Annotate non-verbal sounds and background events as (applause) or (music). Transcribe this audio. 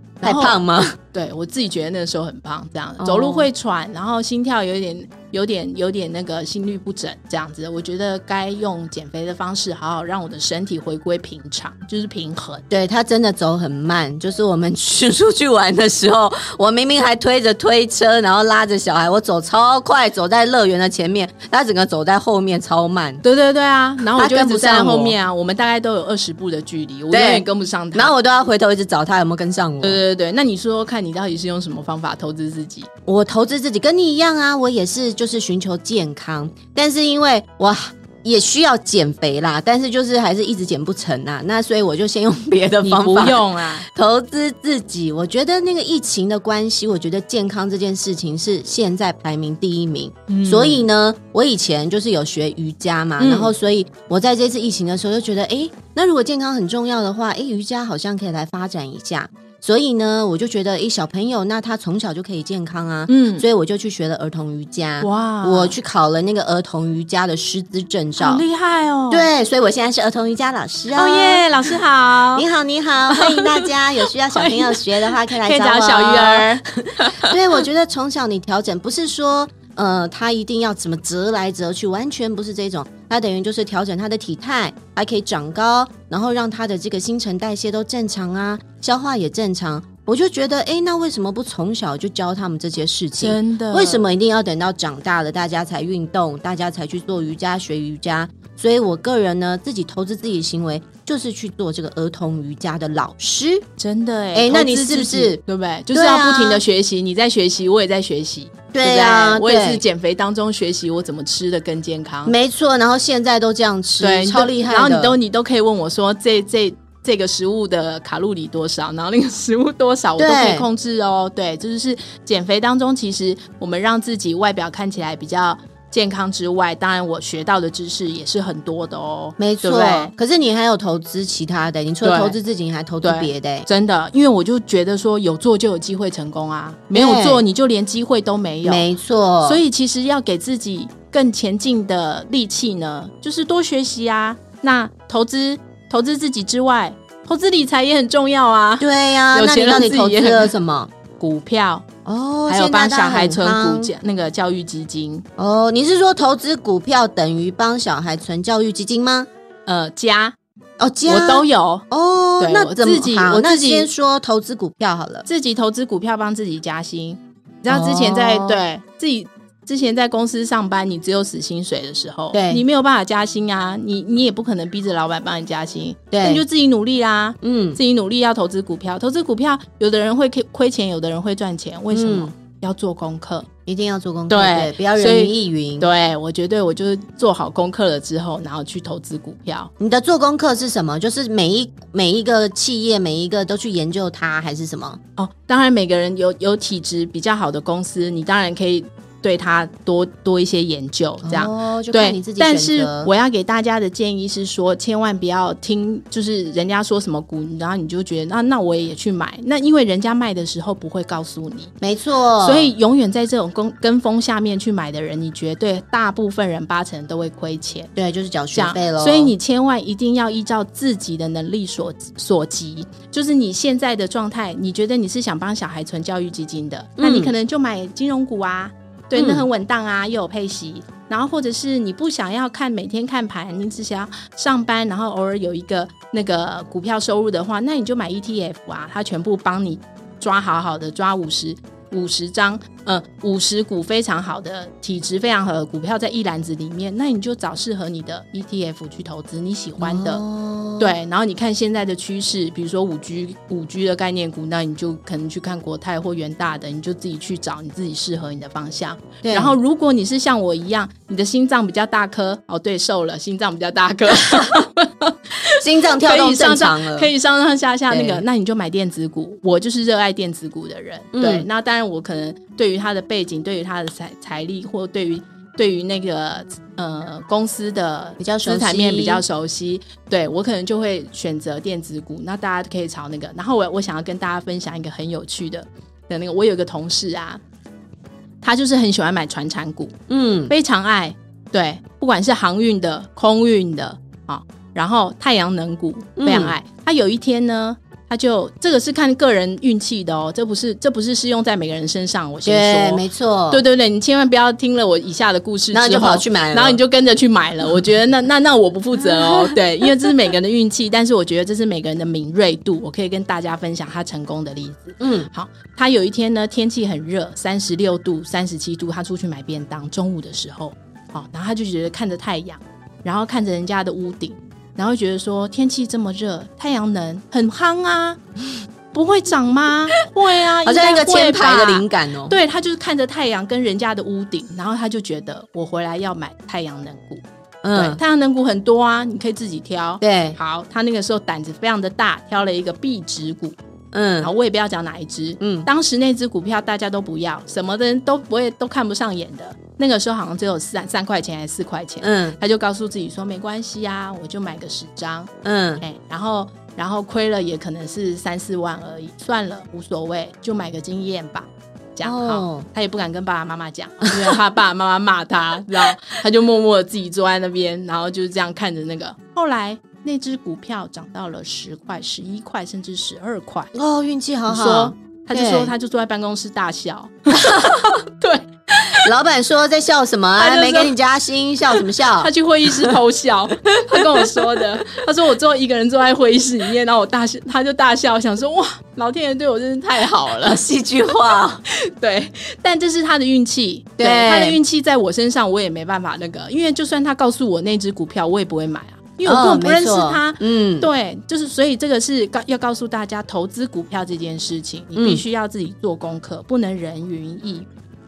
太然后胖吗？对我自己觉得那个时候很胖，这样哦走路会喘，然后心跳有一点、有点、有点那个心律不整，这样子，我觉得该用减肥的方式，好好让我的身体回归平常，就是平衡。 (laughs) 对他真的走很慢，就是我们 (laughs) 去出去玩的时候，我明明还推着推车，然后拉着小孩，我走超快，走在乐园的前面，他整个走在后面超慢。对对对啊，然后我他就一跟不直站在上我后面啊，我们大概都有二十步的距离，我永对远跟不上他。然后我都要回头一直找他有没有跟上我对。对对，那你说说看，你到底是用什么方法投资自己？我投资自己跟你一样啊，我也是就是寻求健康，但是因为我也需要减肥啦，但是就是还是一直减不成啊，那所以我就先用别的你 (laughs) 方不法用啊，投资自己，我觉得那个疫情的关系，我觉得健康这件事情是现在排名第一名。所以呢，我以前就是有学瑜伽嘛，嗯然后所以我在这次疫情的时候就觉得，诶，那如果健康很重要的话，诶，瑜伽好像可以来发展一下。所以呢，我就觉得，诶，小朋友那他从小就可以健康啊，嗯，所以我就去学了儿童瑜伽，哇，我去考了那个儿童瑜伽的师资证好照。厉害哦，，对，啊所以我现在是儿童瑜伽老师啊。哦耶，老师好，你好，你好，欢迎大家。有需要小朋友学的话， (laughs) 可以来可以我找小鱼。儿，对，我觉得从小你调整，不是说呃，他一定要怎么折来折去，完全不是这种。他等于就是调整他的体态，还可以长高，然后让他的这个新陈代谢都正常啊，消化也正常。我就觉得，哎，那为什么不从小就教他们这些事情？真的，为什？么一定要等到长大了大家才运动，大家才去做瑜伽、学瑜伽？所以我个人呢，自己投资自己的行为，就是去做这个儿童瑜伽的老师。真的哎，哎那投资你是不自己是对不对？就是对要啊不停的学习，你在学习，我也在学习，不啊，我也是对减肥当中学习我怎么吃的更健康，没错。然后现在都这样吃，对，你都超厉害的。然后你都你都可以问我说，这这这个食物的卡路里多少，然后那个食物多少，我都可以对控制哦。对，这就是减肥当中，其实我们让自己外表看起来比较健康之外，当然我学到的知识也是很多的哦。没对错不对。可是你还有投资其他的，你除对了投资自己，你还投资对别的欸。真的，因为我就觉得说有做就有机会成功啊，没有对做你就连机会都没有。没错，所以其实要给自己更前进的力气呢，就是多学习啊。那投资投资自己之外，投资理财也很重要啊。对呀、有那你钱到人底自己投资也很了什 (laughs) 么？股票哦，还有现在帮大小家孩很存股夯教那个教育基金，哦，你是说投资股票等于帮小孩存教育基金吗？呃，加哦，家我都有。哦对，那我怎么自己好我那自己先说投资股票好了。自己投资股票帮自己加薪。你知道之前在、哦对自己之前在公司上班，你只有死薪水的时候，对你没有办法加薪啊，你你也不可能逼着老板帮你加薪，对那你就自己努力啦。嗯，自己努力要投资股票，投资股票，有的人会亏亏钱，有的人会赚钱，为什么？嗯要做功课，一定要做功课，对对，不要所以人云亦云。对我绝对我就是做好功课了之后，然后去投资股票。你的做功课是什么？就是每一每一个企业，每一个都去研究它，还是什么？哦，当然每个人有有体质比较好的公司，你当然可以对它多多一些研究，这样。哦，就看对你自，己但选是择我要给大家的建议是说，千万不要听，就是人家说什么股，然后你就觉得啊那那我也去买，那因为人家卖的时候不会告诉你，没错，所以永远在这种跟跟风下面去买的人，你绝对大部分人八成都会亏钱。对，就是缴这学样费喽。所以你千万一定要依照自己的能力所所及，就是你现在的状态，你觉得你是想帮小孩存教育基金的，那你可能就买金融股啊，对，那嗯很稳当啊，又有配息。然后或者是你不想要看每天看盘，你只想要上班，然后偶尔有一个那个股票收入的话，那你就买 ETF 啊，它全部帮你抓好好的，抓五十五十张，呃，五十股非常好的体质非常好的股票在一篮子里面，那你就找适合你的 ETF 去投资，你喜欢的。哦对，然后你看现在的趋势，比如说五 G 五 G 的概念股，那你就可能去看国泰或元大的，你就自己去找你自己适合你的方向。对，然后，如果你是像我一样，你的心脏比较大颗，哦，对，瘦了，心脏比较大颗，心脏跳可动以上正上常了，可以上上下下那个对，那你就买电子股。我就是热爱电子股的人，嗯对。那当然，我可能对于他的背景、对于他的财财力，或对于对于那个呃公司的比较熟资产面悉比较熟悉，对我可能就会选择电子股。那大家可以朝那个。然后我我想要跟大家分享一个很有趣的的那个，我有一个同事啊，他就是很喜欢买传产股。嗯，非常爱，对，不管是航运的、空运的啊、然后太阳能股嗯非常爱。他有一天呢，他就这个是看个人运气的哦，这不是这不是适用在每个人身上。我先对，说，没错，对对对，你千万不要听了我以下的故事之后，然后你就跑去买了，嗯然后你就跟着去买了。我觉得那那那我不负责 (laughs) 哦，对，因为这是每个人的运气，但是我觉得这是每个人的敏锐度，我可以跟大家分享他成功的例子。嗯，好，他有一天呢，天气很热，三十六度、三十七度，他出去买便当，中午的时候，好、然后他就觉得看着太阳，然后看着人家的屋顶，然后觉得说天气这么热，太阳能很夯啊， (laughs) 不会涨 (laughs) 吗？会啊，好像一应该个会千排的吧灵感哦，对他就是看着太阳跟人家的屋顶，然后他就觉得我回来要买太阳能股，对，嗯，太阳能股很多啊，你可以自己挑。对，好，他那个时候胆子非常的大，挑了一个壁纸股，然后嗯我也不要讲哪一只，嗯，当时那只股票大家都不要，什么的人都不会都看不上眼的。那个时候好像只有三三块钱还是四块钱，嗯他就告诉自己说没关系啊，我就买个十张，嗯，哎，然后然后亏了也可能是三四万而已，算了，无所谓，就买个经验吧。这样哦好，他也不敢跟爸爸妈妈讲，因为怕爸爸妈妈骂他，知道？他就默默的自己坐在那边，然后就是这样看着那个。后来那只股票涨到了十块、十一块，甚至十二块。哦，运气好你说好。，他就说对他就坐在办公室大笑， (laughs) 对老板说在笑什么他就啊？说没给你加薪，笑什么 (laughs) 笑他？去会议室偷笑，他跟我说的，他说我最后一个人坐在会议室里面，然后我大笑，他就大笑，想说哇，老天爷对我真是太好了 (laughs) 好，戏剧化哦，对，但这是他的运气，对他的运气在我身上我也没办法那个，因为就算他告诉我那只股票，我也不会买啊，因为我根本不认识哦他，没错嗯，对，就是所以这个是告要告诉大家，投资股票这件事情，你必嗯须要自己做功课，不能人云亦云。